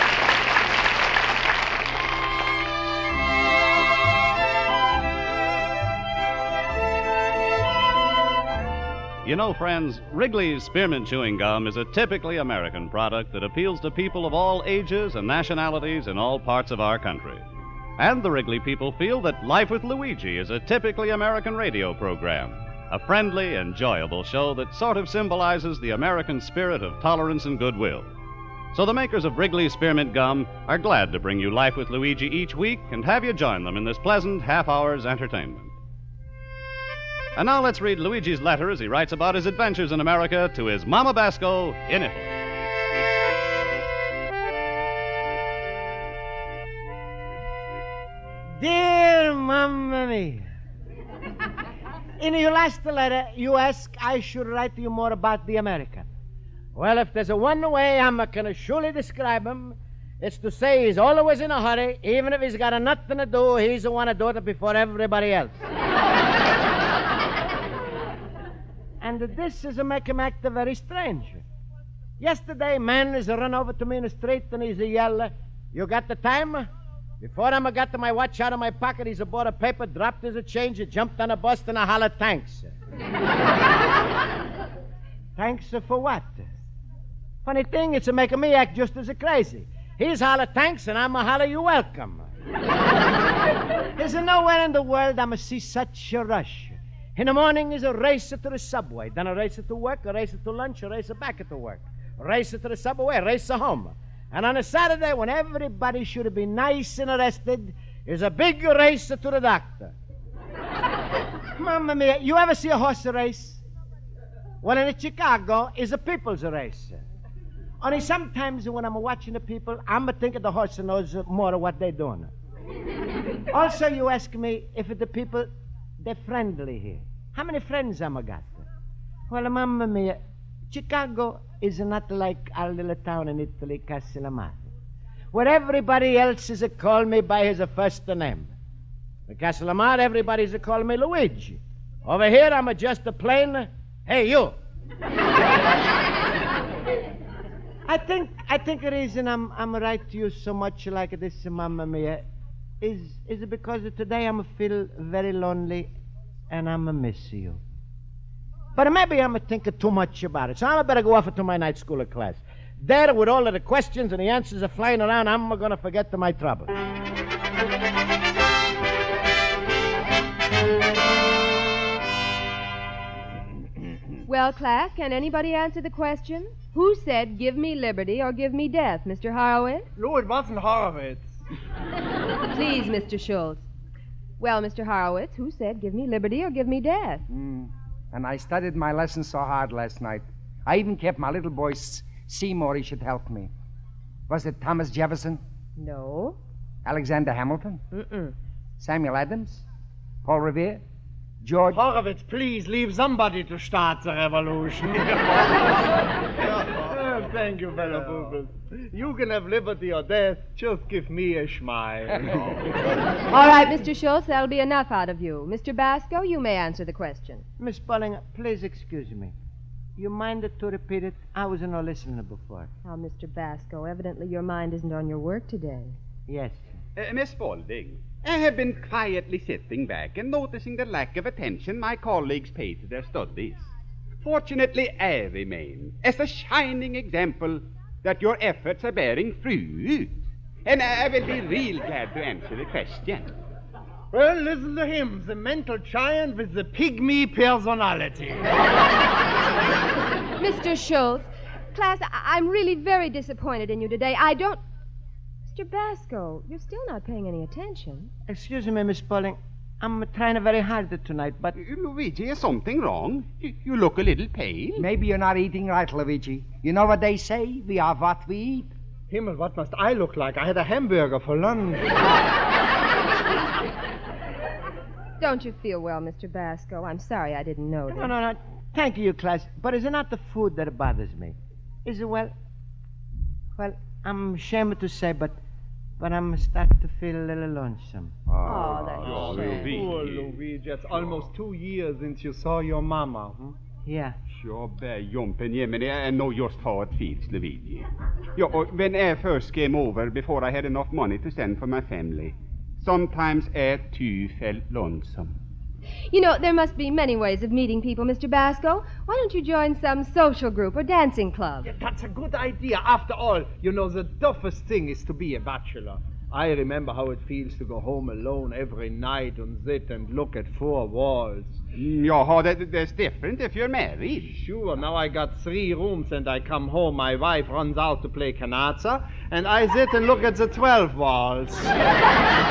You know, friends, Wrigley's Spearmint Chewing Gum is a typically American product that appeals to people of all ages and nationalities in all parts of our country. And the Wrigley people feel that Life with Luigi is a typically American radio program, a friendly, enjoyable show that sort of symbolizes the American spirit of tolerance and goodwill. So the makers of Wrigley's Spearmint Gum are glad to bring you Life with Luigi each week and have you join them in this pleasant half hour's entertainment. And now let's read Luigi's letter as he writes about his adventures in America to his Mama Basco in Italy. Dear Mamma Mia. In your last letter, you ask I should write to you more about the American. Well, if there's a one way I'm going to surely describe him, it's to say he's always in a hurry. Even if he's got nothing to do, he's the one to do it before everybody else. And this is a make him act very strange. Yesterday, man is a run over to me in the street and he's a yell, You got the time? Before I got to my watch out of my pocket, he's a bought a paper, dropped his change, he jumped on a bus, and I hollered, thanks. thanks for what? Funny thing, it's a making me act just as a crazy. He's holler thanks, and I'm a holler you welcome. There's nowhere in the world I'm a see such a rush. In the morning is a race to the subway, then a race to work, a race to lunch, a race back to work, a race to the subway, a race home. And on a Saturday, when everybody should be nice and arrested, is a big race to the doctor. Mamma mia, you ever see a horse race? Well, in Chicago, is a people's race. Only sometimes when I'm watching the people, I'm thinking the horse knows more of what they're doing. also, you ask me if the people, they're friendly here. How many friends am I got? Well, mamma mia, Chicago is not like our little town in Italy, Castellamare, where everybody else is a call me by his first name. In Castellamare, everybody's a call me Luigi. Over here, I'm a just a plain, hey, you. I think I think the reason I'm I'm right to you so much like this, Mamma Mia, is is because today I'm feel very lonely and I'm a miss you. But maybe I'm thinking too much about it, so I'm better go off to my night school class. There, with all of the questions and the answers are flying around, I'm going to forget to my trouble. Well, class, can anybody answer the question? Who said give me liberty or give me death, Mr. Horowitz? No, it wasn't Horowitz. Please, Mr. Schultz. Well, Mr. Horowitz, who said give me liberty or give me death? Mm. And I studied my lesson so hard last night. I even kept my little boy S- Seymour, he should help me. Was it Thomas Jefferson? No. Alexander Hamilton? Mm-mm. Samuel Adams? Paul Revere? George? Horowitz, please leave somebody to start the revolution. Thank you, fellow pupils. You can have liberty or death. Just give me a smile. All right, Mr. Schultz, that'll be enough out of you. Mr. Basco, you may answer the question. Miss Bollinger, please excuse me. You mind to repeat it? I was not listening before. Now, Mr. Basco, evidently your mind isn't on your work today. Yes. Uh, Miss Spaulding, I have been quietly sitting back and noticing the lack of attention my colleagues pay to their studies. Fortunately, I remain as a shining example that your efforts are bearing fruit. And I will be real glad to answer the question. well, listen to him, the mental giant with the pygmy personality. Mr. Schultz, class, I- I'm really very disappointed in you today. I don't. Mr. Basco, you're still not paying any attention. Excuse me, Miss Bolling. I'm trying very hard tonight, but Luigi, is something wrong? You, you look a little pale. Maybe you're not eating right, Luigi. You know what they say? We are what we eat. Himmel, what must I look like? I had a hamburger for lunch. Don't you feel well, Mr. Basco? I'm sorry I didn't know no, that. no, no. thank you, class. But is it not the food that bothers me? Is it well? Well, I'm ashamed to say, but but I'm starting to feel a little lonesome. Oh, that's Oh, a shame. Luigi. Poor Luigi. It's almost two years since you saw your mama. Hmm? Yeah. Ja, bergjumpen ge men I know just how it feels, Luigi. Ja, och when I first came over before I had enough money to send for my family, sometimes I too felt lonesome. You know, there must be many ways of meeting people, Mr. Basco. Why don't you join some social group or dancing club? Yeah, that's a good idea. After all, you know, the toughest thing is to be a bachelor. I remember how it feels to go home alone every night and sit and look at four walls. Jaha, that, that's different if you're married. Sure, now I got three rooms and I come home, my wife runs out to play canasta, and I sit and look at the twelve walls.